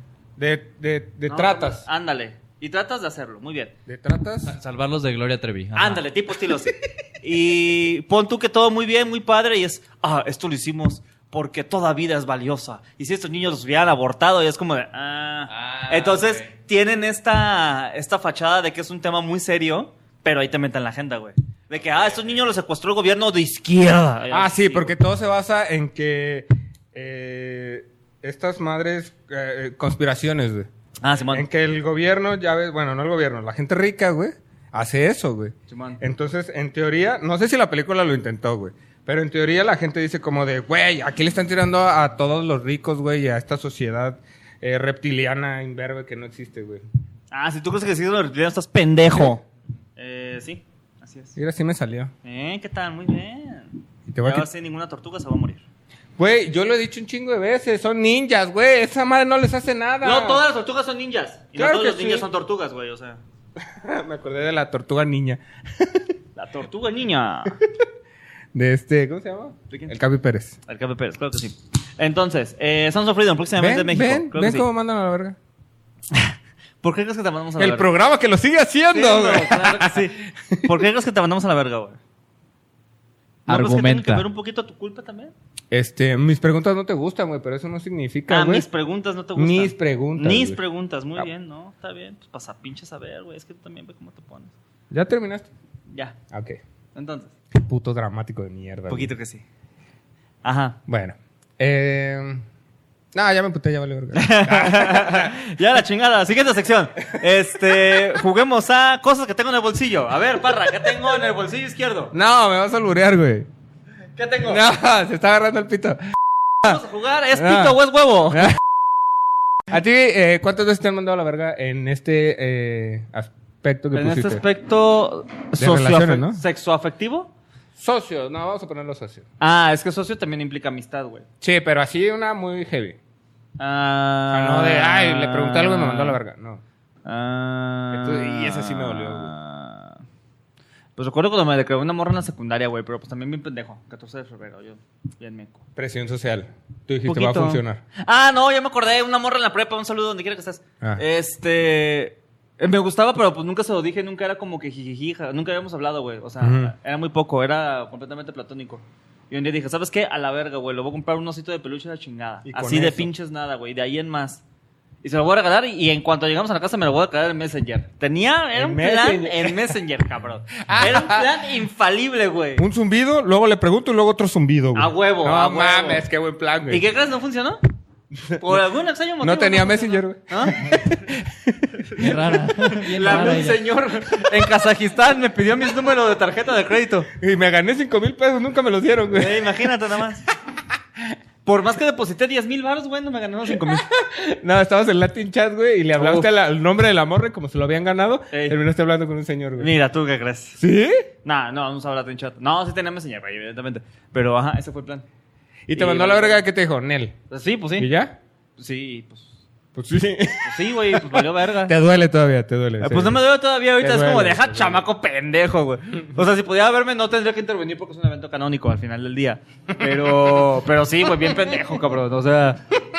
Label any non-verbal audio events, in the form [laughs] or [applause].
De, de, de ¿no? ah. tratas. Ándale. Y tratas de hacerlo, muy bien. ¿De Ah, tratas? Salvarlos de Gloria Trevi. Ajá. Ándale, tipo estilo así. Y pon tú que todo muy bien, muy padre, y es, ah, esto lo hicimos porque toda vida es valiosa. Y si estos niños los hubieran abortado, y es como de, ah. Ah, Entonces, ok. tienen esta, esta fachada de que es un tema muy serio, pero ahí te meten la agenda, güey. De que, ah, estos niños los secuestró el gobierno de izquierda. Ah, sí, porque güey. todo se basa en que eh, estas madres eh, eh, conspiraciones, güey. Ah, Simón. En que el gobierno, ya ves, bueno, no el gobierno, la gente rica, güey, hace eso, güey. Simón. Entonces, en teoría, no sé si la película lo intentó, güey. Pero en teoría la gente dice como de, güey, aquí le están tirando a todos los ricos, güey, y a esta sociedad eh, reptiliana imberbe que no existe, güey. Ah, si tú crees que si los reptilianos estás pendejo. Eh, sí, así es. Mira, sí me salió. Eh, ¿qué tal? Muy bien. Y te voy a Ya quit- sin ninguna tortuga se va a morir. Güey, yo lo he dicho un chingo de veces, son ninjas, güey, esa madre no les hace nada. No, todas las tortugas son ninjas. Y Claro no todos que los ninjas sí. son tortugas, güey. O sea, [laughs] Me acordé de la tortuga niña. la tortuga niña. De este, ¿cómo se llama? ¿De quién? El Capi Pérez. El Cabe Pérez, claro que sí. Entonces, eh, Sons of Freedom, próximamente en Ven, México. ven, claro ven que sí. cómo mandan a la verga. ¿Por qué crees que te mandamos a la El verga? programa que lo sigue haciendo, güey. Sí, no, claro que [laughs] sí. ¿Por qué crees que te mandamos a la verga, güey? ¿No crees que tiene que Argumenta. ver un poquito tu culpa también? Este, mis preguntas no te gustan, güey, pero eso no significa, Ah, güey. mis preguntas no te gustan. Mis preguntas. Mis güey. preguntas, muy Ah. bien, ¿no? Está bien. Pues pasa pinches a ver, güey. Es que tú también ve cómo te pones. ¿Ya terminaste? Ya. Ah, Ok. Entonces. Qué puto dramático de mierda. güey. Poquito que sí. Ajá. Bueno. Eh... No, ya me puté, ya vale verga. Ya la chingada. Siguiente sección. Este, juguemos a cosas que tengo en el bolsillo. A ver, parra, ¿qué tengo en el bolsillo izquierdo? [laughs] No, me vas a alburear, güey. ¿Qué tengo? No, se está agarrando el pito. Vamos a jugar. ¿Es Ah. pito o es huevo? A ti, eh, ¿cuántas veces te han mandado a la verga en este eh, aspecto que En pusiste? este aspecto relaciones, ¿no? sexoafectivo. Socio, no, vamos a ponerlo socio. Ah, es que socio también implica amistad, güey. Sí, pero así una muy heavy. O Ah, sea, no de, ay, le pregunté algo y me mandó a la verga. No. Ah. Entonces, y ese sí me dolió, güey. Pues recuerdo cuando me declaré una morra en la secundaria, güey, pero pues también bien pendejo. 14 de febrero, yo bien meco. Presión social. Tú dijiste, va a Poquito. funcionar. Ah, no, ya me acordé, una morra en la prepa, un saludo donde quiera que estés. Ah. Este. eh, Me gustaba, pero pues nunca se lo dije, nunca era como que jijijija, nunca habíamos hablado, güey. O sea, Ujú. era muy poco, era completamente platónico. Y un día dije, ¿sabes qué? A la verga, güey, le voy a comprar un osito de peluche de la chingada. Y con Así de eso. pinches nada, güey, de ahí en más. Y se lo voy a regalar y, y en cuanto llegamos a la casa me lo voy a regalar en Messenger. Tenía, era En un plan Messenger. Ah. en [laughs] Messenger, cabrón. Era un plan infalible, güey. Un zumbido, luego le pregunto y luego otro zumbido, güey. A huevo, No a huevo. mames, qué buen plan, güey. ¿Y qué crees? ¿No funcionó? Por algún extraño motivo. No tenía funcionó. Messenger, güey. ¿Ah? Bien rara. [laughs] Bien La- rara un ella. señor en Kazajistán me pidió mis números de tarjeta de crédito. Y me gané 5 mil pesos, nunca me los dieron, güey. Eh, imagínate nada más. Por más que deposité 10 mil baros, güey, no me ganaron 5 mil. No, estabas en Latin Chat, güey, y le hablaste al- al nombre de la morra y como se lo habían ganado, Ey. terminaste hablando con un señor, güey. Mira, ¿tú qué crees? ¿Sí? Nah, no, no sabrá en chat. No, sí tenía Messenger, güey, evidentemente. Pero ajá, ese fue el plan. Y te Y mandó la- la verga que te dijo, Nel. Pues sí, pues sí. ¿Y ya? Sí, pues, Pues sí. [laughs] pues sí, güey, pues valió verga. te duele todavía, te duele. Eh, sí. Pues no me duele todavía ahorita, Te es como duele, deja te duele. chamaco pendejo, güey. O sea, si pudiera verme no tendría que intervenir porque es un evento canónico al final del día. Pero, pero sí, güey, bien pendejo, cabrón. O sea,